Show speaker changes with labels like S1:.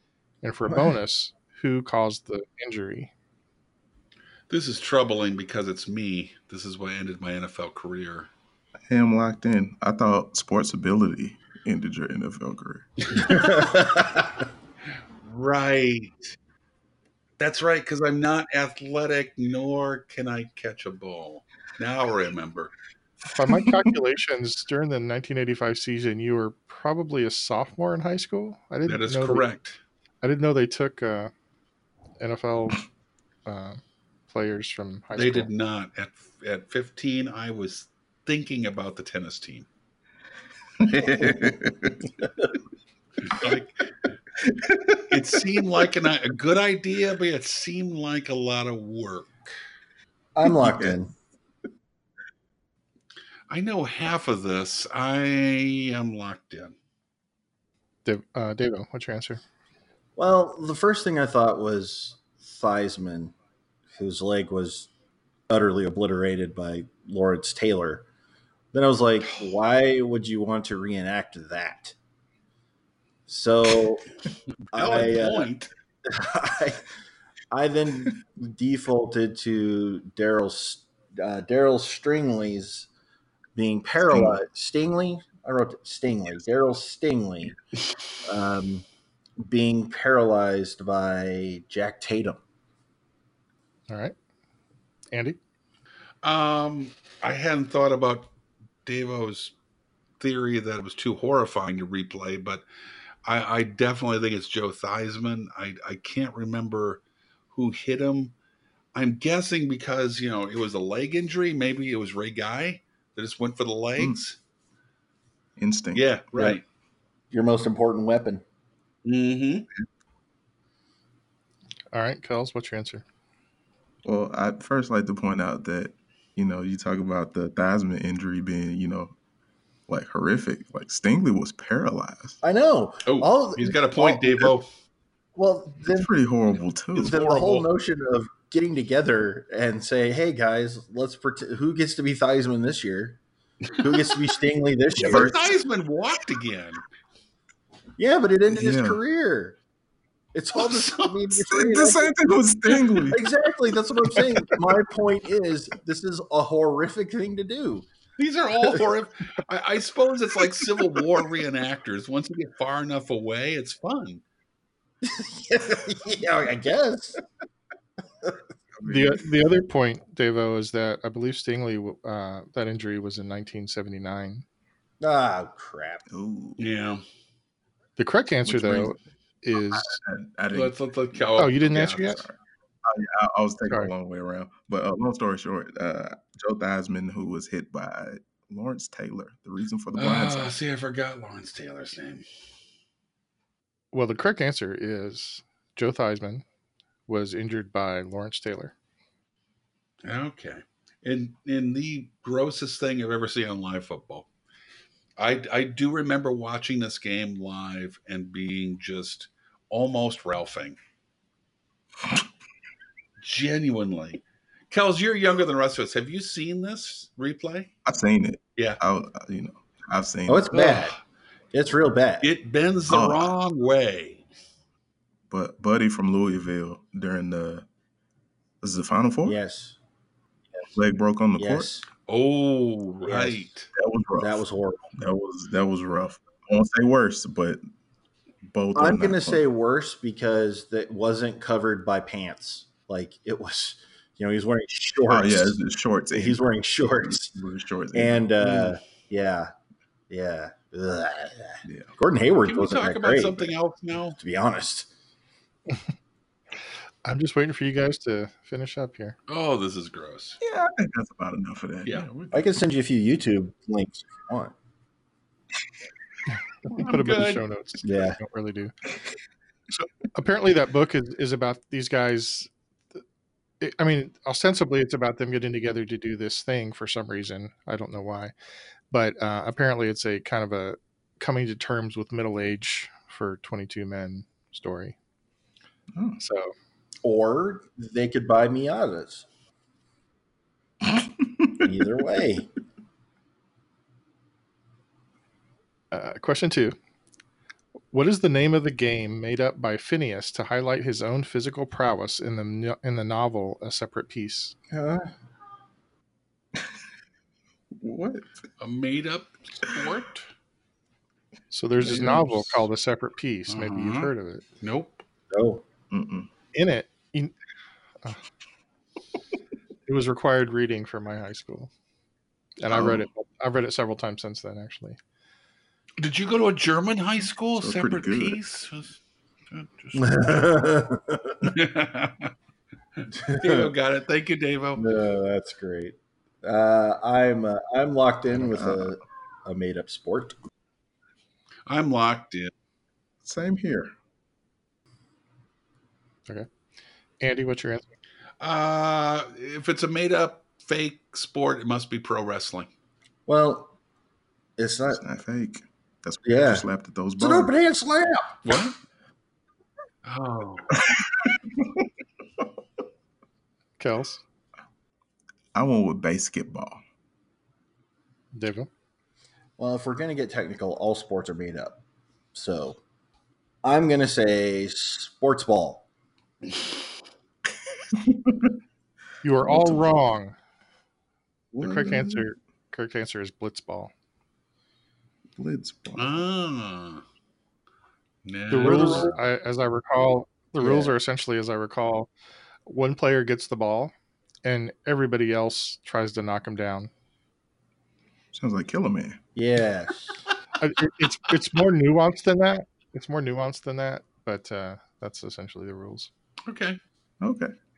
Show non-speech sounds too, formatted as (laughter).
S1: And for
S2: (laughs)
S1: a
S3: Right.
S1: bonus, who caused the injury?
S2: This is troubling because it's me. This is what ended my NFL career.
S4: Hey, I'm locked in. I thought sports ability ended your NFL career. (laughs)
S2: Right. That's right, because I'm not athletic, nor can I catch a ball. Now I remember.
S1: By
S2: (laughs)
S1: my calculations, during the 1985 season, you were probably a sophomore in high school. I didn't
S2: That is
S1: know
S2: correct.
S1: They, I didn't know they took uh, NFL uh, players from high
S2: They
S1: school.
S2: did not. At at 15, I was thinking about the tennis team. Like,
S1: (laughs)
S2: it seemed like an, a good idea, but it seemed like a lot of work.
S3: I'm locked in.
S2: I know half of this. I am locked in.
S1: Div- uh, Davo, what's your answer?
S3: Well, the first thing I thought was Theismann, whose leg was utterly obliterated by Lawrence Taylor. Then I was like, why would you want to reenact that? So I,
S2: Valid
S3: uh,
S2: point.
S3: I, I then defaulted to Daryl S- uh, Daryl Stringley's being paralyzed. Stingley, I wrote Stingley. Daryl Stingley um, being paralyzed by Jack Tatum.
S1: All right. Andy?
S2: Um, I hadn't thought about Davo's theory that it was too horrifying to replay, but I, I definitely think it's Joe Theismann. I, I can't remember who hit him. I'm guessing because, you know, it was a leg injury. Maybe it was Ray Guy that just went for the legs.
S4: Instinct.
S2: Hmm. Yeah, right.
S3: Your most important weapon.
S2: Mm-hmm.
S1: All right, Kells, what's your answer?
S4: Well, I'd first like to point out that, you know, you talk about the Theismann injury being, you know, like horrific. Like Stingley was paralyzed.
S3: I know.
S2: Oh,
S3: All
S2: he's got a point,
S3: all-
S2: Davo.
S3: well,
S4: It's
S3: then,
S4: pretty horrible too.
S3: then the whole
S2: horrible.
S3: notion of getting together and say, "Hey guys, let's pretend who gets to be Theismann this year." Who gets to be Stingley this
S2: (laughs) Yeah,
S3: year?
S2: but Theismann walked again.
S3: Yeah, but it ended his
S4: Yeah.
S3: career. It's all
S4: (laughs)
S3: this. I mean, it's
S4: the same thing with
S3: (laughs)
S4: Stingley.
S3: exactly. That's what I'm saying. My point is, this is a horrific thing to do. (laughs)
S2: These are all horrific. I, I suppose it's like Civil War reenactors. Once you get far enough away, it's fun.
S3: yeah, I guess.
S1: The, uh, the other point, Davo, is that I believe Stingley, uh, that injury was in 1979.
S3: Oh crap!
S4: Ooh,
S2: Yeah.
S1: The correct answer,
S4: Which brings-
S1: though, is
S4: I, I didn't
S2: Let's, let's, let's,
S1: oh, you didn't
S2: yeah.
S1: answer yet.
S4: Sorry. I, I- I was taking
S1: Sorry.
S4: a long way around. But uh, long story short, uh, Joe Theismann, who was hit by Lawrence Taylor, the reason for the blind
S2: Ah,
S4: side.
S2: see, I forgot Lawrence Taylor's name.
S1: Well, the correct answer is Joe Theismann was injured by Lawrence Taylor.
S2: Okay. And and the grossest thing I've ever seen on live football. I I do remember watching this game live and being just almost ralphing. Genuinely. Kels, you're younger than the rest of us. Have you seen this replay?
S4: I've seen it.
S2: Yeah.
S4: I, I- you know, I've seen
S3: Oh,
S4: it.
S3: it's bad.
S2: Ugh,
S3: It's real bad.
S2: it bends the
S4: Oh.
S2: wrong way.
S4: But Buddy from Louisville during the was it the Final Four?
S3: yes.
S4: Leg broke on the court.
S3: Yes.
S2: Oh,
S3: Yes.
S2: right.
S4: That was rough.
S3: That was horrible.
S4: that was that was rough. I won't say worse, but both. are
S3: I'm
S4: not
S3: gonna
S4: fun.
S3: say worse because that wasn't covered by pants. Like it was, you know, he was wearing
S4: Oh
S3: shorts.
S4: yeah, it's the
S3: (laughs)
S4: shorts.
S3: He's wearing shorts.
S4: It was shorts.
S3: And uh, yeah, yeah. Ugh.
S4: Yeah.
S3: Gordon Hayward
S2: Can we
S3: wasn't
S2: talk
S3: that
S2: about
S3: great,
S2: something else now?
S3: to be honest.
S1: I'm just waiting for you guys to finish up here.
S2: Oh, this is gross.
S4: yeah, I think that's about enough of that.
S2: Yeah.
S4: we're
S3: I can send you a few YouTube links if you want.
S1: Put them in the
S2: good.
S1: show notes.
S3: Yeah.
S1: I don't really do. So apparently, that book is, is about these guys. it- I mean, ostensibly, it's about them getting together to do this thing for some reason. I don't know why, but uh, apparently, it's a kind of a coming to terms with middle age for 22 men story.
S4: Oh.
S1: So
S3: Or they could buy
S2: (laughs)
S3: Miatas. Either way.
S1: Uh, question two What is the name of the game made up by Phineas to highlight his own physical prowess in the, no- in the novel A Separate Piece?
S3: Uh,
S4: What?
S2: A made up sport?
S1: So there's this
S4: Yes.
S1: novel called A Separate Piece. Maybe you've
S2: Uh-huh.
S1: heard of it.
S2: Nope. (laughs)
S3: no.
S4: Mm-mm.
S1: In it, in- oh. (laughs) it was required reading for my high school. And I read
S4: Oh.
S1: it. I've read it several times since then, actually.
S2: Did you go to a German high school?
S4: So pretty
S2: Separate
S4: good.
S2: piece? Just-
S3: no,
S2: Davo got it. Thank you, Davo.
S3: that's great. Uh, I'm uh, I'm locked in with a, a made up sport.
S2: I'm locked in.
S4: Same here.
S1: Andy, what's your answer?
S2: Uh, if it's a made up fake sport, it must be pro wrestling.
S3: Well, it's not.
S4: It's not fake. That's what
S3: Yeah.
S4: you slapped at those
S3: It's an
S4: bars.
S3: open hand slam.
S2: What? Oh.
S1: Kels,
S4: I went with basketball.
S1: David.
S3: Well, if we're going to get technical, all sports are made up. So I'm going to say sports ball.
S1: You are all
S4: Multiple.
S1: wrong. The
S4: What?
S1: correct answer, correct answer is blitzball.
S4: Blitzball.
S2: Ah.
S1: the
S2: No.
S1: rules
S3: rule-
S1: I, as i recall the
S3: Yeah.
S1: rules are essentially as i recall one player gets the ball and everybody else tries to knock him down
S4: Sounds like Killer Man.
S5: (laughs)
S3: Yes.
S1: I- it- it's it's more nuanced than that it's more nuanced than that but uh that's essentially the rules
S2: Okay.
S4: Okay.